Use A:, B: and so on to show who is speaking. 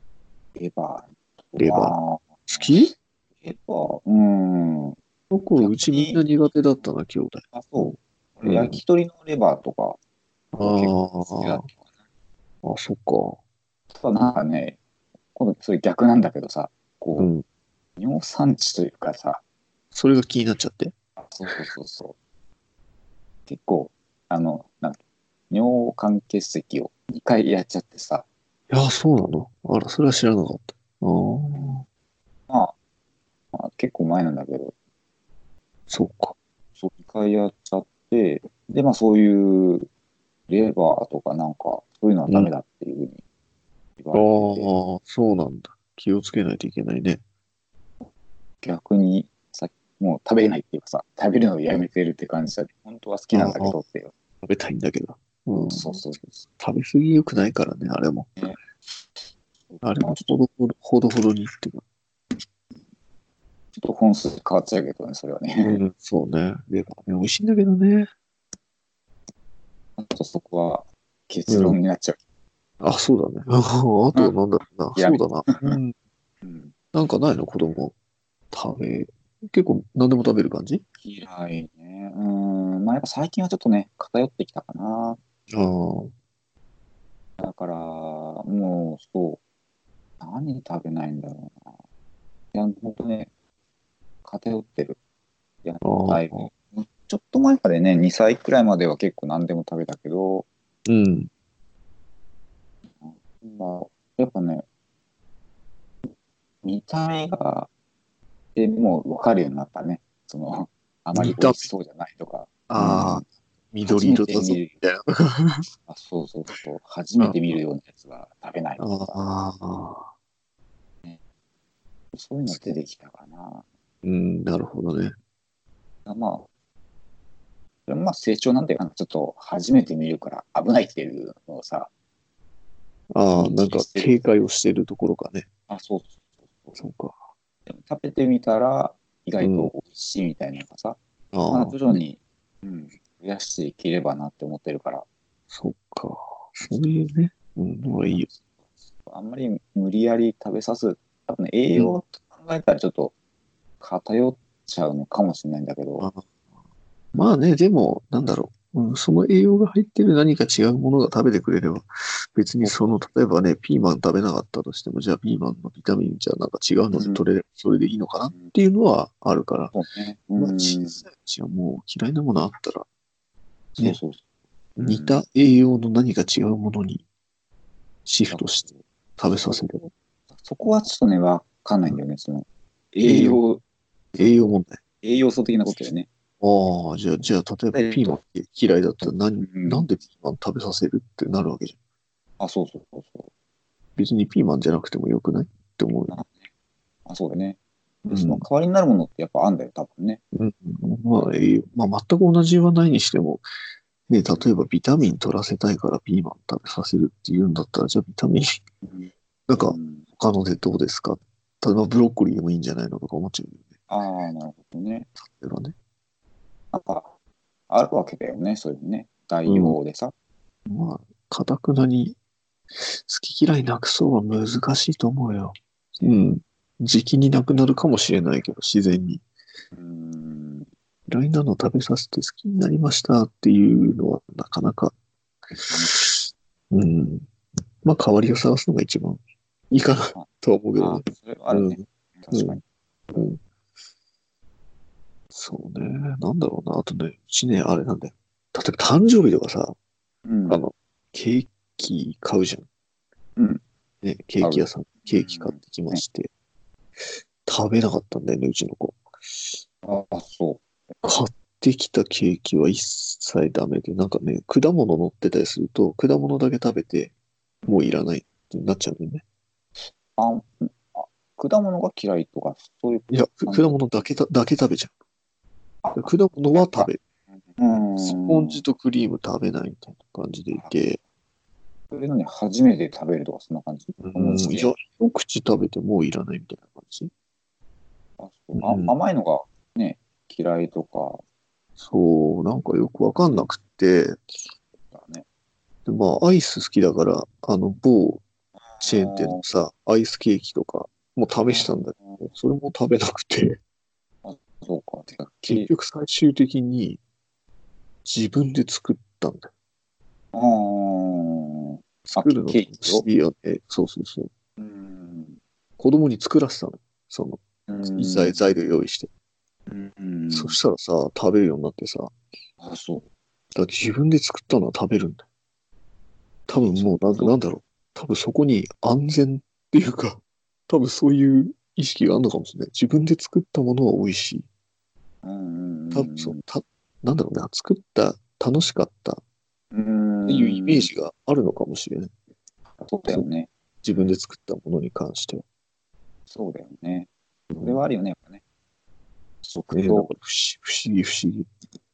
A: レバー。
B: レバ
A: ー。
B: ー好き
A: レバー。うん。
B: の頃、うちみんな苦手だったな、兄弟。
A: あ、そう。
B: うん
A: 焼き鳥のレバーとか、
B: あ
A: 結構好きだ
B: あ
A: ったかな。
B: あ、そっか。
A: ただなんかね、今度それ逆なんだけどさ、こう
B: う、ん。
A: 尿酸値というかさ、
B: それが気になっちゃって。
A: あそうそうそうそう。結構、あの、なんか尿管結石を2回やっちゃってさ、
B: いや、そうなの。あら、それは知らなかった。ああ、
A: まあ、まあ、結構前なんだけど、
B: そっか。
A: そう、2回やっちゃって、で、まあそういうレバーとかなんか、そういうのはダメだっていうふうに言
B: ああ
A: われてて、、
B: そうなんだ。気をつけないといけないね。
A: 逆にさ、もう食べれないっていうかさ、食べるのをやめてるって感じだね。本当は好きなんだけどっていう。
B: 食べたいんだけど。うん。
A: そうそうそう。
B: 食べ過ぎ良くないからね、あれも。あれ
A: ま
B: も
A: あちょ
B: ほどほど、ほどほどにっていうか。
A: っと本数変わっちゃうけどね、それはね。
B: うん、そうね。レバーね、美味しいんだけどね。
A: あとそこは結論になっちゃう。
B: あ、そうだ ね。ああとなんだろうな。
A: いや
B: そうだな。うん。
A: うん
B: なんかないの、子供。食べ、結構何でも食べる感じ
A: 嫌いね。うん。まあやっぱ最近はちょっとね、偏ってきたかな。
B: ああ。
A: だから、もう、そう。何食べないんだろうな。いや、ほんとね、偏ってる。いや、
B: あ
A: だいぶ。ちょっと前までね、2歳くらいまでは結構何でも食べたけど、
B: うん。
A: まあ、やっぱね、見た目が、でもう分かるようになったね。その、あまり美味しそうじゃないとか。
B: あ
A: う
B: あ、緑色だぞ、
A: 初めて見る
B: みたいな。
A: あそうそうそう。初めて見るようなやつは食べないとか。
B: ああ。
A: そういうの出てきたかな。
B: うん、なるほどね。
A: まあ、でもまあ成長なんだよな。ちょっと初めて見るから危ないっていうのをさ。
B: ああ、なんか警戒をしてるところかね。
A: あ、そうそうそう
B: そうか。
A: でも食べてみたら意外と美味しいみたいなのがさ。ま
B: あ
A: あ
B: あ、
A: 徐々に、うん、増やしていければなって思ってるから。
B: そうか。そういうね。うん、のがいいよ。
A: あんまり無理やり食べさす、多分ね栄養と考えたらちょっと偏っちゃうのかもしれないんだけど、
B: あまあね、でも、なんだろうん、その栄養が入ってる何か違うものが食べてくれれば、別にその、例えばね、ピーマン食べなかったとしても、じゃあピーマンのビタミンじゃあなんか違うので取れればそれでいいのかなっていうのはあるから、
A: そうね。
B: まあ
A: うん
B: 小さいうちはもう嫌いなものあったら、
A: そうそうそう。
B: 似た栄養の何か違うものにシフトして食べさせる。
A: そこはちょっとね、わかんないんだよね。その、栄養、
B: 栄養問題。
A: 栄養素的なことだよね。
B: ああ、じゃあ、じゃあ、例えばピーマンって嫌いだったら何、
A: うん
B: なんでピーマン食べさせるってなるわけじゃん。
A: あ、そうそうそうそう。
B: 別にピーマンじゃなくてもよくないって思うよ。
A: あ、そうだね。
B: うん
A: その代わりになるものってやっぱあんだよ、多分ね。
B: うん、まあ、栄養まあ、全く同じはないにしても、ね、例えばビタミン取らせたいからピーマン食べさせるっていうんだったら、じゃあビタミン、 なんか
A: うん
B: 他のでどうですか例えばブロッコリーでもいいんじゃないのとか思っちゃうよね。
A: ああ、なるほどね。
B: 例えばね。
A: なんか、あるわけだよね、そういうのね。代用でさ。
B: まあ、かたくなに好き嫌いなくそうは難しいと思うよ。うん。時期になくなるかもしれないけど、自然に。
A: うん。
B: 嫌いなの食べさせて好きになりましたっていうのはなかなか、うん。まあ、代わりを探すのが一番いいかなとは思うけど
A: あ
B: ね。
A: それはあるね。
B: うん
A: 確かに。
B: そうね。なんだろうな。あとね、うちね、あれなんだよ。例えば誕生日とかさ、
A: うん
B: あの、ケーキ買うじゃん。
A: うん。
B: ね、ケーキ屋さん、ケーキ買ってきまして、食べなかったんだよね、うちの子。
A: ああ、そう。
B: 買ってきたケーキは一切ダメで、なんかね、果物乗ってたりすると、果物だけ食べて、もういらないってなっちゃうんだよね。
A: あんあ果物が嫌いとか、そういう。
B: いや、く果物だけただけ食べちゃう。果物は食べる。
A: うん
B: スポンジとクリーム食べないみたいな感じでいて、
A: それのに初めて食べるとか、そんな感じ。
B: うん、いや、一口食べてもういらないみたいな感じ。
A: あそうあ
B: うん
A: 甘いのがね、嫌いとか
B: そう、なんかよくわかんなくって、
A: だね。
B: でまあ、アイス好きだから、あの、某チェーン店のさ、アイスケーキとか、もう試したんだけど、それも食べなくて、
A: そうか。てか、
B: 結局最終的に自分で作ったんだよ。
A: あー
B: 作るの
A: ケーキを
B: 好きよね。そうそうそう。
A: うん。
B: 子供に作らせたの。その、一切材料用意して。
A: うん。
B: そしたらさ、食べるようになってさ、だか
A: あ、そう。
B: ら自分で作ったのは食べるんだよ。多分もうなんか、なんだろう。多分そこに安全っていうか、 多分そういう意識があるのかもしれない。自分で作ったものは美味しい。
A: うん。
B: 多分そう、た、なんだろうな、作った、楽しかったっ
A: うん。
B: ていうイメージがあるのかもしれない。
A: そうだよね。
B: 自分で作ったものに関しては。
A: そうだよね。それはあるよね、やっぱね。
B: そうね、なんか不思不思議不思議。